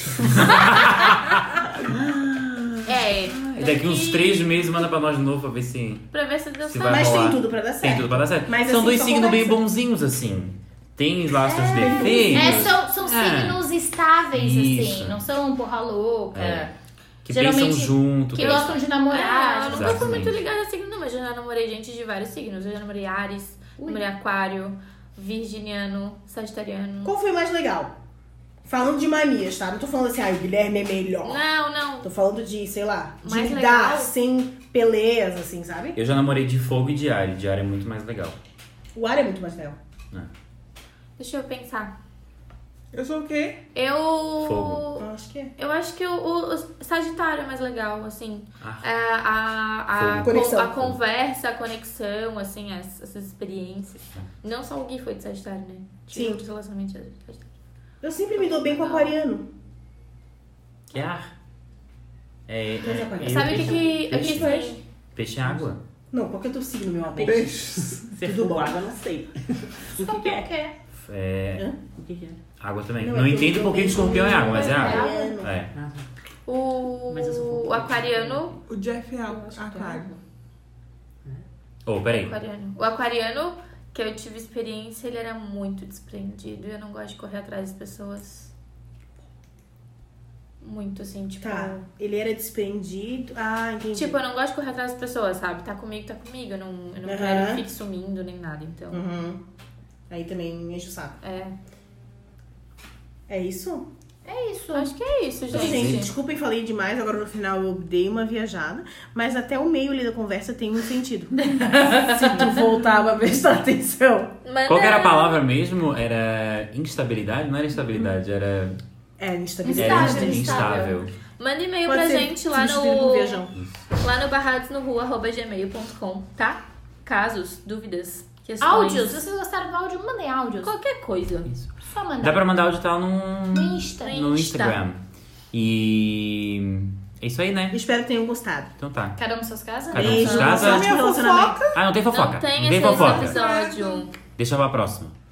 É. Daqui uns três meses manda pra nós de novo pra ver se Pra ver se deu Se certo. vai Mas tem rolar. tudo pra dar certo. tem tudo pra dar certo. Mas São assim, dois só signos bem conversa. bonzinhos, assim. Tem lá seus defeitos. É, são, são É. signos estáveis, assim. Isso. Não são porra louca. É. Que Geralmente, pensam junto. Que que- é gostam de Ah, namorar. tipo, eu nunca fui muito ligada a signo, não, mas eu já namorei gente de vários signos. Eu já namorei Ares, namorei Aquário, Virginiano, Sagitariano. Qual foi mais legal? Falando de manias, tá? Não tô falando assim, ah, o Guilherme é melhor. Não, não. Tô falando de, sei lá, de Mais lidar legal? sem peleias, assim, sabe? Eu já namorei de fogo e de ar. e De ar é muito mais legal. O ar é muito mais legal. Deixa eu pensar. Eu sou o quê? Eu. Fogo. Eu acho que é. Eu acho que o, o- o Sagitário é mais legal, assim. Ah. É, a, a, Fogo. Conexão. a conversa, a conexão, assim, as- essas experiências. Não só o Gui foi de Sagitário, né? Tinha Sim. outros relacionamentos de Sagitário. Eu sempre me dou bem com o aquariano. Que ar? É, Mas é é, qual? é, Sabe o que que. peixe, eu peixe, quis- peixe é água. Não, qual que é teu signo, meu amor? Beijos. Se é Tudo fogo, bom. água, eu não sei. O que, que é? É, O que, que é? água também. Não, Não, é que entendo eu por que também escorpião é água, mas é não água. Aquariano. É. O, Mas eu sou um o aquariano. O Jeff é Eu acho que é aquário. Oh, peraí. aquariano. O aquariano que eu tive experiência, ele era muito desprendido. E eu não gosto de correr atrás das pessoas. Muito assim, tipo. Tá, ele era desprendido. Ah, entendi. Tipo, eu não gosto de correr atrás das pessoas, sabe? Tá comigo, tá comigo. Eu não, eu não Aham. quero fique sumindo nem nada, então. Uhum. Aí também me enche o saco. É. É isso? É isso. Acho que é isso, gente. Gente, desculpem, falei demais. Agora no final eu dei uma viajada. Mas até o meio ali da conversa tem um sentido. Se tu voltar pra prestar atenção. Mas Qual que era a não, palavra mesmo? Era instabilidade? Não era instabilidade, era. É, Era instabilidade. Instável, insta- instável. instável. Manda e-mail Pode um pra ser gente lá substituído por um no, viajão. lá no barradosnorua.gmail.com, tá? Casos, dúvidas, questões. Áudios. Se vocês gostaram do áudio, mandem áudios. Qualquer coisa. Só mandar. Dá pra mandar áudio tá num. No Insta. No Instagram. E. É isso aí, né? Espero que tenham gostado. Então tá. Cada um nas suas casas? Cada um Beijo, de casa. sorte no Minha relacionamento. fofoca. Ah, não tem fofoca. Não tem tem esse fofoca. episódio. Deixa pra próxima.